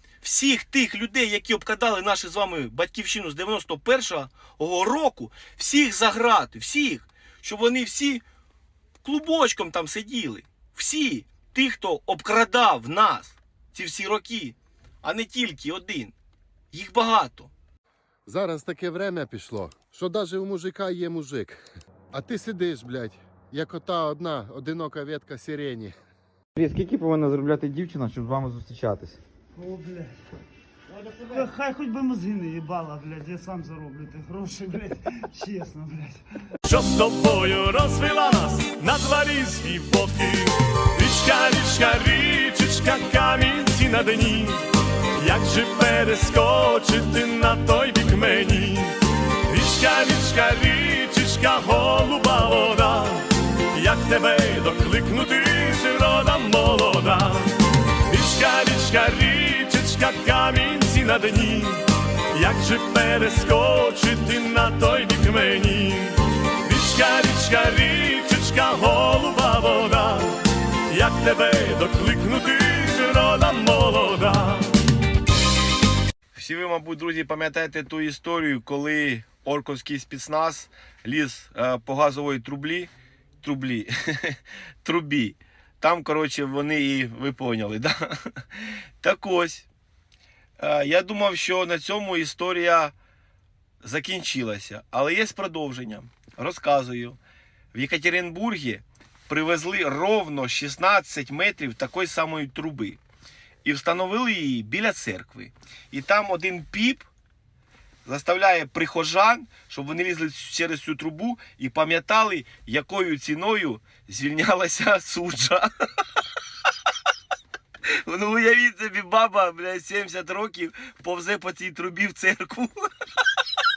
Всіх тих людей, які обкрадали нашу з вами батьківщину з 91-го року, всіх заграти, всіх, щоб вони всі клубочком там сиділи. Всі, ті, хто обкрадав нас ці всі роки, а не тільки один. Їх багато. Зараз таке время пішло, що навіть у мужика є мужик. А ти сидиш, блядь, як ота одна одинока ветка сирені. Скільки повинна заробляти дівчина, щоб з вами зустрічатись? О, блядь. Хай хоч би мозги не їбала, блядь, я сам зароблю ті гроші, блядь, чесно, блядь. Що з тобою розвела нас на дворі боки? Річка, річка, річечка, камінці на дні. Як же перескочити на той бік мені? Річка, річка, річечка, голуба вода. Як тебе докликнути, природа молода? Річка, річка, річечка, камінці на дні. Як же перескочити на той бік мені? Річка, річка, річечка, голуба вода. Як тебе докликнути, природа молода? Всі ви, мабуть, друзі, пам'ятаєте ту історію, коли орковський спецназ ліз е, по газовій трублі, трублі, трубі. Там, коротше, вони і ви поняли. Да? Так ось. Е, я думав, що на цьому історія закінчилася. Але є продовження. Розказую. В Єкатеринбургі привезли ровно 16 метрів такої самої труби. І встановили її біля церкви. І там один піп заставляє прихожан, щоб вони лізли через цю трубу і пам'ятали, якою ціною звільнялася суджа. Ну уявіть собі, баба, блядь, 70 років повзе по цій трубі в церкву.